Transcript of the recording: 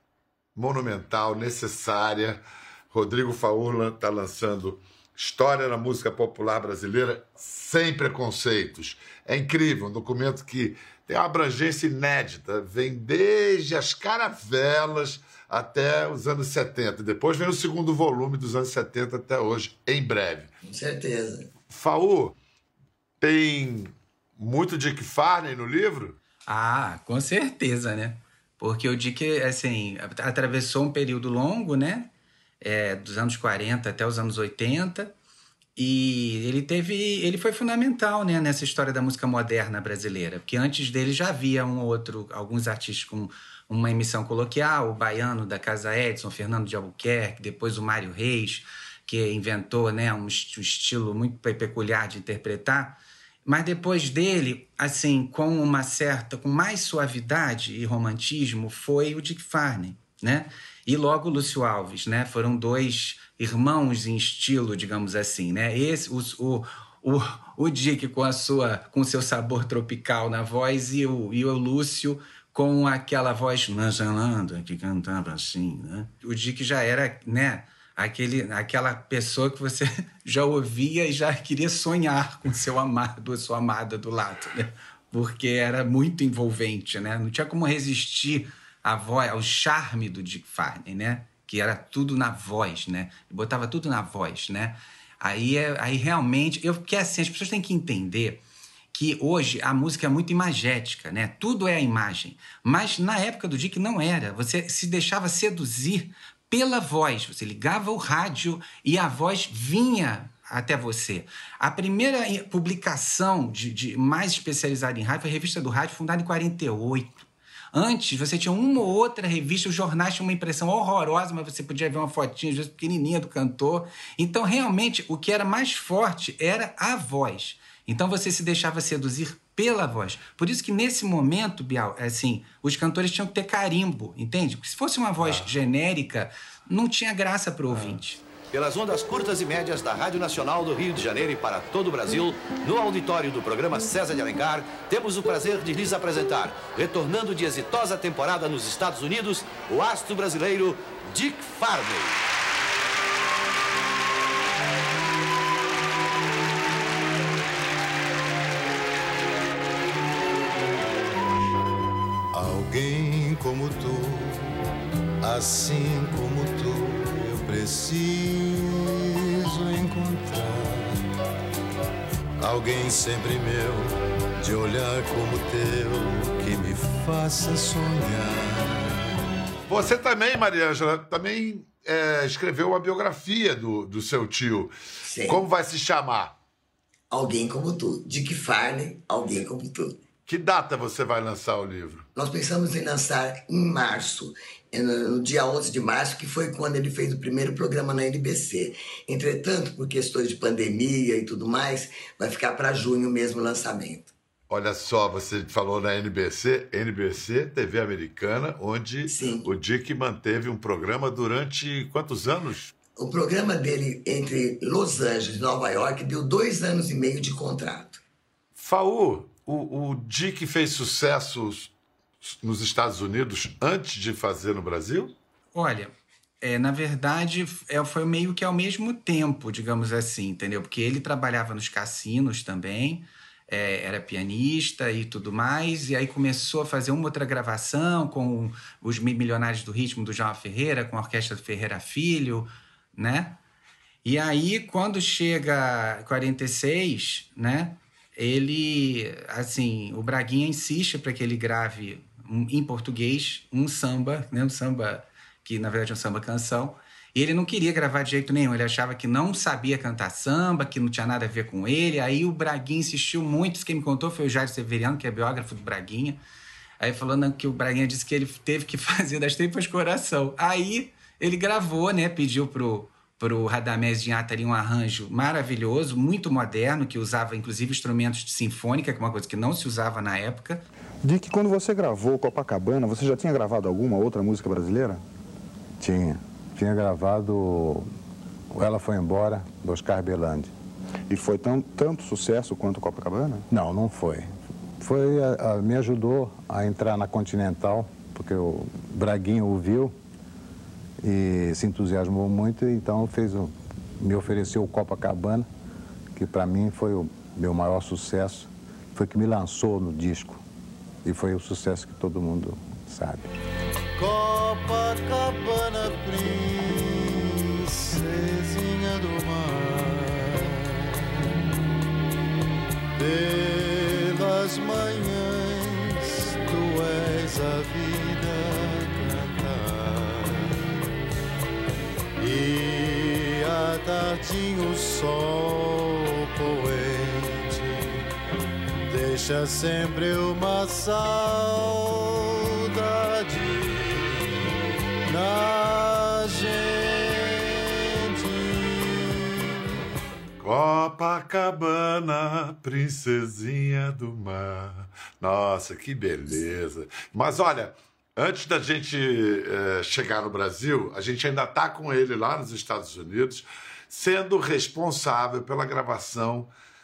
monumental, necessária. Rodrigo Faurlan está lançando História da Música Popular Brasileira sem preconceitos. É incrível, um documento que tem uma abrangência inédita, vem desde as caravelas até os anos 70. Depois vem o segundo volume dos anos 70 até hoje, em breve. Com certeza. Faú, tem muito Dick Farney no livro? Ah, com certeza, né? Porque o Dick, assim, atravessou um período longo, né? É, dos anos 40 até os anos 80. E ele teve, ele foi fundamental, né, nessa história da música moderna brasileira, porque antes dele já havia um outro, alguns artistas com uma emissão coloquial, o baiano da Casa Edson, Fernando de Albuquerque, depois o Mário Reis, que inventou, né, um, estilo muito peculiar de interpretar. Mas depois dele, assim, com uma certa, com mais suavidade e romantismo, foi o Dick Farney, né? E logo o Lúcio Alves, né? Foram dois irmãos em estilo, digamos assim, né? Esse, o, o, o, o Dick com a sua com seu sabor tropical na voz e o, e o Lúcio com aquela voz nasalando que cantava assim, né? O Dick já era, né, aquele, aquela pessoa que você já ouvia e já queria sonhar com seu amado ou sua amada do lado, né? Porque era muito envolvente, né? Não tinha como resistir à voz, ao charme do Dick Farney, né? Que era tudo na voz, né? Botava tudo na voz, né? Aí, é, aí realmente, eu porque assim, as pessoas têm que entender que hoje a música é muito imagética, né? Tudo é a imagem. Mas na época do Dick não era. Você se deixava seduzir pela voz. Você ligava o rádio e a voz vinha até você. A primeira publicação de, de mais especializada em rádio foi a Revista do Rádio, fundada em 48. Antes, você tinha uma ou outra revista, os jornais tinham uma impressão horrorosa, mas você podia ver uma fotinha, às vezes pequenininha, do cantor. Então, realmente, o que era mais forte era a voz. Então você se deixava seduzir pela voz. Por isso que nesse momento, Bial, é assim, os cantores tinham que ter carimbo, entende? Porque se fosse uma voz ah. genérica, não tinha graça para o ouvinte. Pelas ondas curtas e médias da Rádio Nacional do Rio de Janeiro e para todo o Brasil, no auditório do programa César de Alencar, temos o prazer de lhes apresentar, retornando de exitosa temporada nos Estados Unidos, o astro brasileiro Dick Farney. Alguém como tu, assim como tu, eu preciso encontrar. Alguém sempre meu, de olhar como teu, que me faça sonhar. Você também, Maria Ângela, também é, escreveu uma biografia do, do seu tio. Sim. Como vai se chamar? Alguém como tu. Dick Farney, Alguém como tu. Que data você vai lançar o livro? Nós pensamos em lançar em março, no dia 11 de março, que foi quando ele fez o primeiro programa na NBC. Entretanto, por questões de pandemia e tudo mais, vai ficar para junho mesmo o lançamento. Olha só, você falou na NBC, NBC, TV americana, onde Sim. o Dick manteve um programa durante quantos anos? O programa dele entre Los Angeles e Nova York deu dois anos e meio de contrato. Faú, o, o Dick fez sucesso nos Estados Unidos antes de fazer no Brasil? Olha, é, na verdade, é, foi meio que ao mesmo tempo, digamos assim, entendeu? Porque ele trabalhava nos cassinos também, é, era pianista e tudo mais, e aí começou a fazer uma outra gravação com os Milionários do Ritmo do João Ferreira, com a Orquestra do Ferreira Filho, né? E aí, quando chega 46, né? ele, assim, o Braguinha insiste para que ele grave um, em português um samba, né, um samba que na verdade é um samba canção. E ele não queria gravar de jeito nenhum, ele achava que não sabia cantar samba, que não tinha nada a ver com ele. Aí o Braguinha insistiu muito, quem me contou foi o Jair Severiano, que é biógrafo do Braguinha. Aí falando que o Braguinha disse que ele teve que fazer das tripas coração. Aí ele gravou, né, pediu pro para o Radamés de Atari um arranjo maravilhoso, muito moderno, que usava inclusive instrumentos de sinfônica, que é uma coisa que não se usava na época. Dick, quando você gravou Copacabana, você já tinha gravado alguma outra música brasileira? Tinha. Tinha gravado Ela Foi Embora, do Oscar Belandi. E foi tão, tanto sucesso quanto Copacabana? Não, não foi. Foi, a, a, me ajudou a entrar na Continental, porque o Braguinho ouviu e se entusiasmou muito, então fez o, me ofereceu o Copacabana, que para mim foi o meu maior sucesso, foi que me lançou no disco. E foi o sucesso que todo mundo sabe. Copacabana, princesinha do mar, pelas manhãs tu és a vida E à o sol poente deixa sempre uma saudade na gente. Copacabana, princesinha do mar. Nossa, que beleza. Mas olha, Antes da gente é, chegar no Brasil, a gente ainda está com ele lá nos Estados Unidos, sendo responsável pela gravação